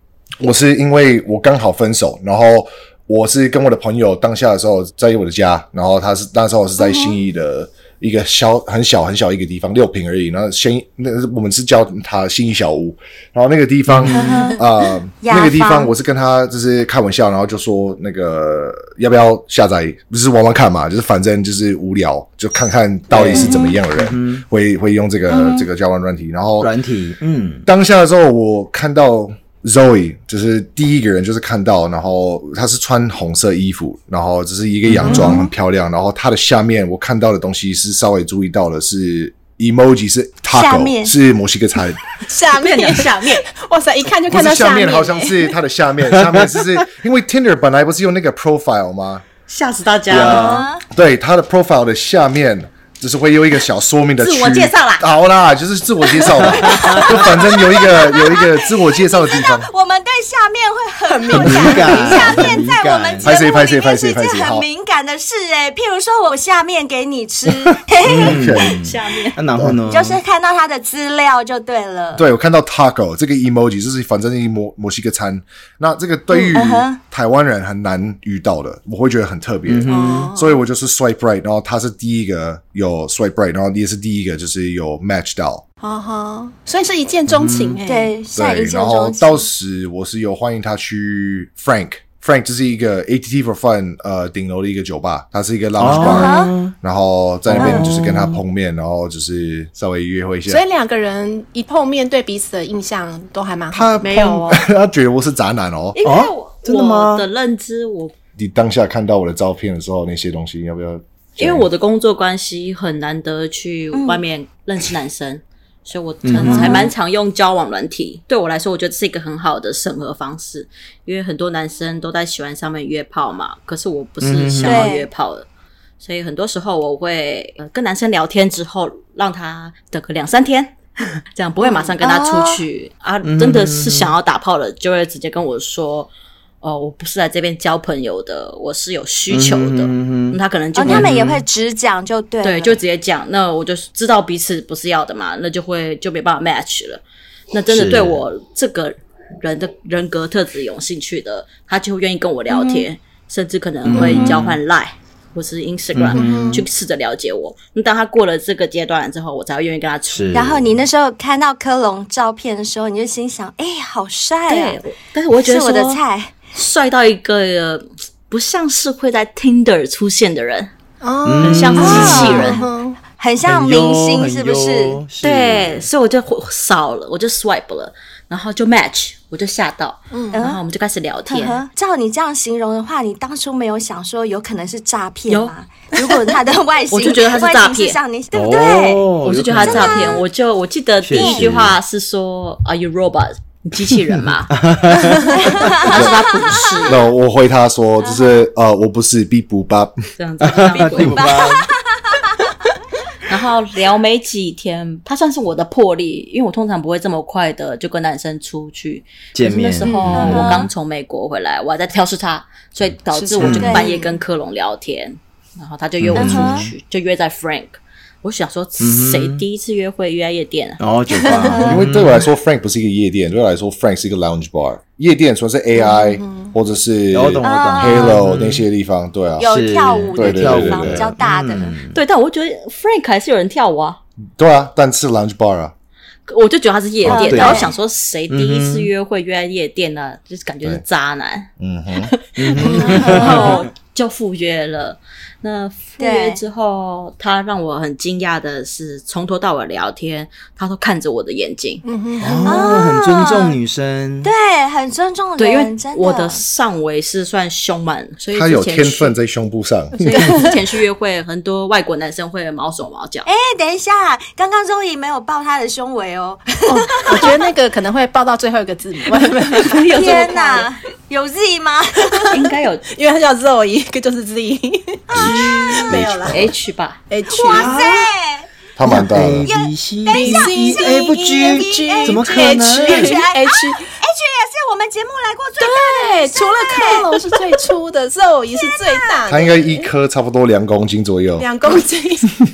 我是因为我刚好分手，然后我是跟我的朋友当下的时候在我的家，然后他是那时候是在新义的一个小很小很小一个地方，六平而已。然后新那我们是叫他新义小屋，然后那个地方啊、呃雅那个地方芳我是跟他就是开玩笑，然后就说那个要不要下载，不是玩玩看嘛，就是反正就是无聊，就看看到底是怎么样的人会会用这个这个交换软体，然后软体，嗯，当下的时候，我看到 Zoe 就是第一个人，就是看到，然后她是穿红色衣服，然后只是一个洋装，很漂亮。然后她的下面我看到的东西是稍微注意到的是 emoji 是下 taco 面是墨西哥餐，下面下面，哇塞，一看就不看到是下面面欸，好像是它的下面，下面就是因为 Tinder 本来不是用那个 profile 吗？吓死大家了。对，它的 profile 的下面就是会有一个小说明的自区，我介绍啦好啦，就是自我介绍啦，就反正有一个有一个自我介绍的地方。我们对下面会很 敏敏感下面在我们节目很敏感里面是一拍谁拍谁拍件谁很好敏感的事哎、譬如说我下面给你吃，嗯下面那啊然后呢？就是看到他的资料就对了。 对，我看到 taco 这个 emoji，就是反正一墨墨西哥餐。那这个对于嗯嗯哼嗯台湾人很难遇到的，我会觉得很特别。哦所以我就是 swipe right，然后他是第一个有 swipe right，然后你也是第一个就是有 match 到。哈哈，所以是一见钟情哎，哦嗯对，下对一，见然后钟情到时我是有欢迎他去 Frank。Frank 这是一个 ATT for Fun 呃顶楼的一个酒吧，它是一个啊 lounge bar，、Uh-huh 然后在那哦边就是跟他碰面，然后就是稍微约会一下。所以两个人一碰面，对彼此的印象都还蛮好他的。没有哦， 他觉得我是渣男哦。因为我真的吗我的认知，我你当下看到我的照片的时候，那些东西要不要？因为我的工作关系很难得去嗯外面认识男生，所以我可能还蛮常用交往软体。对我来说，我觉得这是一个很好的审核方式，因为很多男生都在喜欢上面约炮嘛，可是我不是想要约炮的。所以很多时候我会呃跟男生聊天之后，让他等个两三天， 这样不会马上跟他哦出去、啊。真的是想要打炮了，就会直接跟我说：“哦，我不是来这边交朋友的，我是有需求的。那他可能就哦，会、他们也会直讲就对了。对，就直接讲。那我就知道彼此不是要的嘛，那就会就没办法 match 了。那真的是对我这个人的人格特质有兴趣的，他就会愿意跟我聊天，嗯甚至可能会交换 Line、或是 Instagram、去嗯试着了解我。那当他过了这个阶段之后，我才会愿意跟他处。是，然后你那时候看到科隆照片的时候，你就心想：哎、好帅啊对！，但是我会觉得是我的说菜。帅到一个呃不像是会在 Tinder 出现的人，哦，像机器人。嗯哼很像很明优星，哎很是不优是？是对，所以我就扫了，我就 swipe 了，然后就 match，我就吓到，嗯，然后我们就开始聊呵天。呵，照你这样形容的话，你当初没有想说有可能是诈骗有吗？如果他的外形， 我就觉得他是外诈形骗像你对不对？哦，我是觉得他诈骗，我就我记得第一句话是说，Are you robot？你机器人嘛？他说他不是那我回他说，就是呃，我不是 B 不吧，这样子，这样对子吧？ 然后聊没几天，他算是我的魄力，因为我通常不会这么快的就跟男生出去见面可是那时候嗯我刚从美国回来，我还在挑事他，所以导致我就半夜跟科隆聊天，然后他就约我出去，就约在 Frank。我想说，谁第一次约会约在夜店啊？然后哦酒 吧， 因为对我来说，Frank 不是一个夜店，对我来说，Frank 是一个 lounge bar。夜店除了是 AI 或者是我懂我懂 Halo 那些地方，对啊，有是跳舞的对地对对方对比较大的，嗯对，但我觉得 Frank 还是有人跳舞啊，对啊，但是 lounge bar 啊，我就觉得他是夜哦店。对然后想说，谁第一次约会约在夜店呢、就是感觉是渣男。嗯哼，然后就赴约了。那赴约对之后，他让我很惊讶的是，从头到尾聊天，他都看着我的眼睛。哦，很尊重女生，对，很尊重人，对，因为真哎我的上围是算胸蛮，所以他有之前天去 分。在胸部上， 所以之前去约会，很多外国男生会毛手毛脚。哎、等一下，刚刚周怡没有抱他的胸围哦！我觉得那个可能会报到最后一个字母，有这么天哪，有 Z 吗？夸张应该有因为它叫 Zoe，一个就是 Z，没有啦 H 吧？ H。啊哇塞，他蛮大 A 的。 B C B D C E F G，怎么可能？ H H ，H 也是我们节目来过最大的对，女除生了克哎隆是最初的，Zoe 是最大他的，应该一颗差不多两公斤左右，两公斤。